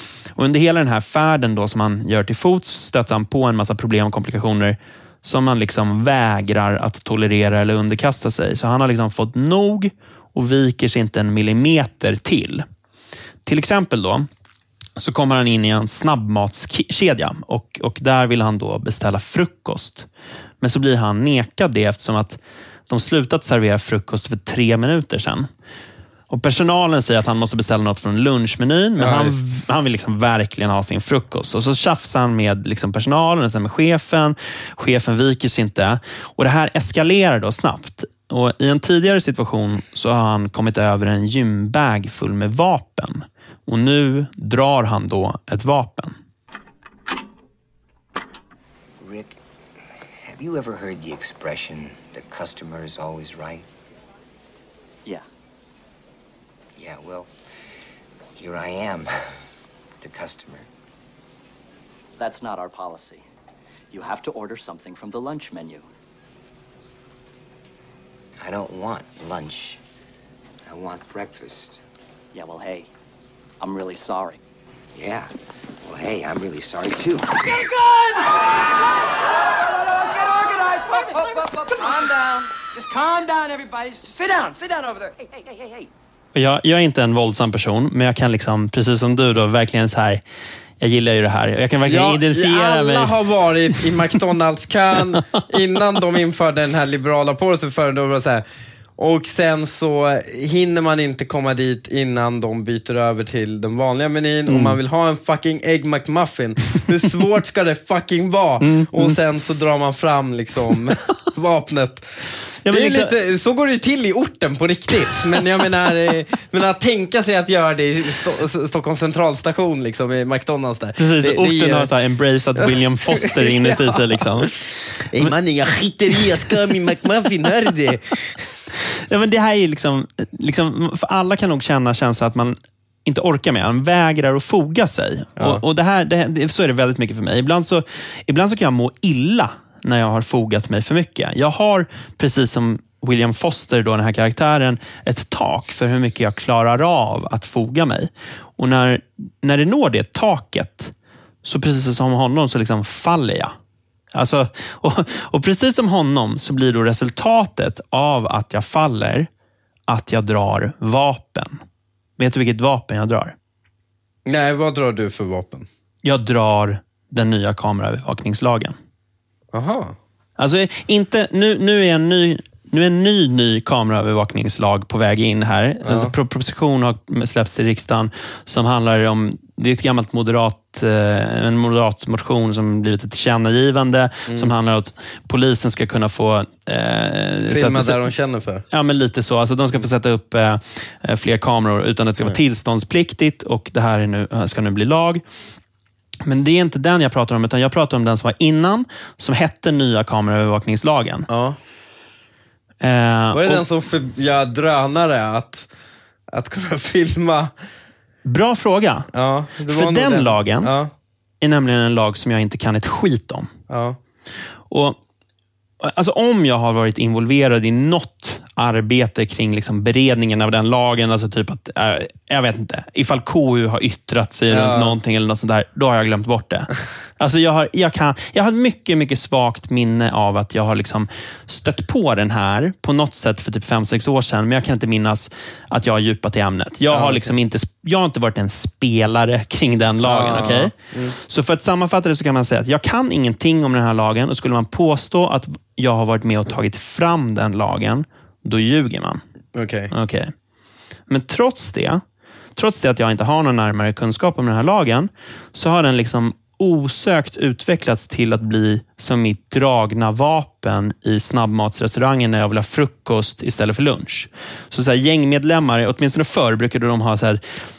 Och under hela den här färden då som han gör till fots stöter han på en massa problem och komplikationer som han liksom vägrar att tolerera eller underkasta sig. Så han har liksom fått nog och viker sig inte en millimeter till. Till exempel då, så kommer han in i en snabbmatskedja och, och där vill han då beställa frukost. Men så blir han nekad det eftersom att de slutat servera frukost för tre minuter sedan. Och Personalen säger att han måste beställa något från lunchmenyn, men Ja, han, han vill liksom verkligen ha sin frukost. Och Så tjafsar han med liksom personalen och sen med chefen. Chefen viker sig inte. Och Det här eskalerar då snabbt. Och I en tidigare situation så har han kommit över en gymbag full med vapen. Och Nu drar han då ett vapen. Rick, have you ever heard the expression, the customer is always right? Yeah. Yeah, well, here I am, the customer. That's not our policy. You have to order something from the lunch menu. I don't want lunch. I want breakfast. Yeah, well, hey, I'm really sorry. Yeah. Well, hey, I'm really sorry too. Calm down. Just calm down, everybody. Just sit down. Sit down over there. Hey, hey, hey, hey, hey. Jag, jag är inte en våldsam person, men jag kan liksom, precis som du, då, verkligen så här. Jag gillar ju det här. Jag kan verkligen Ja, identifiera alla mig. har varit i McDonalds-kön innan de införde den här liberala policy för det var så här. Och sen så hinner man inte komma dit innan de byter över till den vanliga menyn Mm. och man vill ha en fucking Egg McMuffin. Hur svårt ska det fucking vara? Mm, Och sen så drar man fram liksom vapnet. Ja, det är liksom- lite, så går det ju till i orten på riktigt. Men jag menar, eh, men att tänka sig att göra det i Sto- Stockholms centralstation, liksom, i McDonalds där. Precis, det, det orten ger- har så här embraceat William Foster inuti sig. Liksom. Ey mannen, jag skiter i, jag ska ha min McMuffin, hör du det? Ja, men det här är liksom, liksom, för alla kan nog känna känslan att man inte orkar med. Man vägrar att foga sig. Och, och det här, det, det, så är det väldigt mycket för mig. Ibland så, ibland så kan jag må illa när jag har fogat mig för mycket. Jag har, precis som William Foster, då, den här karaktären, ett tak för hur mycket jag klarar av att foga mig. Och när, när det når det taket, så precis som honom så liksom faller jag. Alltså, och, och precis som honom så blir då resultatet av att jag faller att jag drar vapen. Vet du vilket vapen jag drar? Nej, vad drar du för vapen? Jag drar den nya kameraövervakningslagen. Aha. Alltså, inte, nu, nu är en ny nu är en ny, ny kameraövervakningslag på väg in här. Alltså, pro- proposition har släppts till riksdagen som handlar om, det är ett gammalt moderat, eh, en moderat motion som blivit ett tillkännagivande som handlar om att polisen ska kunna få... Eh, Filma sätta- där de känner för. Ja, men lite så. Alltså, de ska få sätta upp eh, eh, fler kameror utan att det ska vara tillståndspliktigt och det här är nu, ska nu bli lag. Men det är inte den jag pratar om, utan jag pratar om den som var innan, som hette nya kameraövervakningslagen. Ja. Eh, Var det och- den som förbjöd drönare att, att kunna filma? Bra fråga. Ja, För nog den lagen Ja, är nämligen en lag som jag inte kan ett skit om. ja. Och, alltså om jag har varit involverad i något arbete kring liksom beredningen av den lagen, alltså typ att, äh, jag vet inte, ifall KU har yttrat sig Ja. runt någonting eller något sånt där, då har jag glömt bort det. Alltså jag, har, jag, kan, jag har mycket, mycket svagt minne av att jag har liksom stött på den här på något sätt för typ fem sex år sedan, men jag kan inte minnas att jag har djupat i ämnet. Jag, har, liksom inte, sp- jag har inte varit en spelare kring den lagen. Ja. okej? Så för att sammanfatta det så kan man säga att jag kan ingenting om den här lagen och skulle man påstå att jag har varit med och tagit fram den lagen, då ljuger man. Okej. Okej. Men trots det, trots det att jag inte har någon närmare kunskap om den här lagen, så har den liksom osökt utvecklats till att bli som mitt dragna vapen i snabbmatsrestaurangen när jag vill ha frukost istället för lunch. Så, så här, gängmedlemmar, åtminstone förr, brukade de ha så här,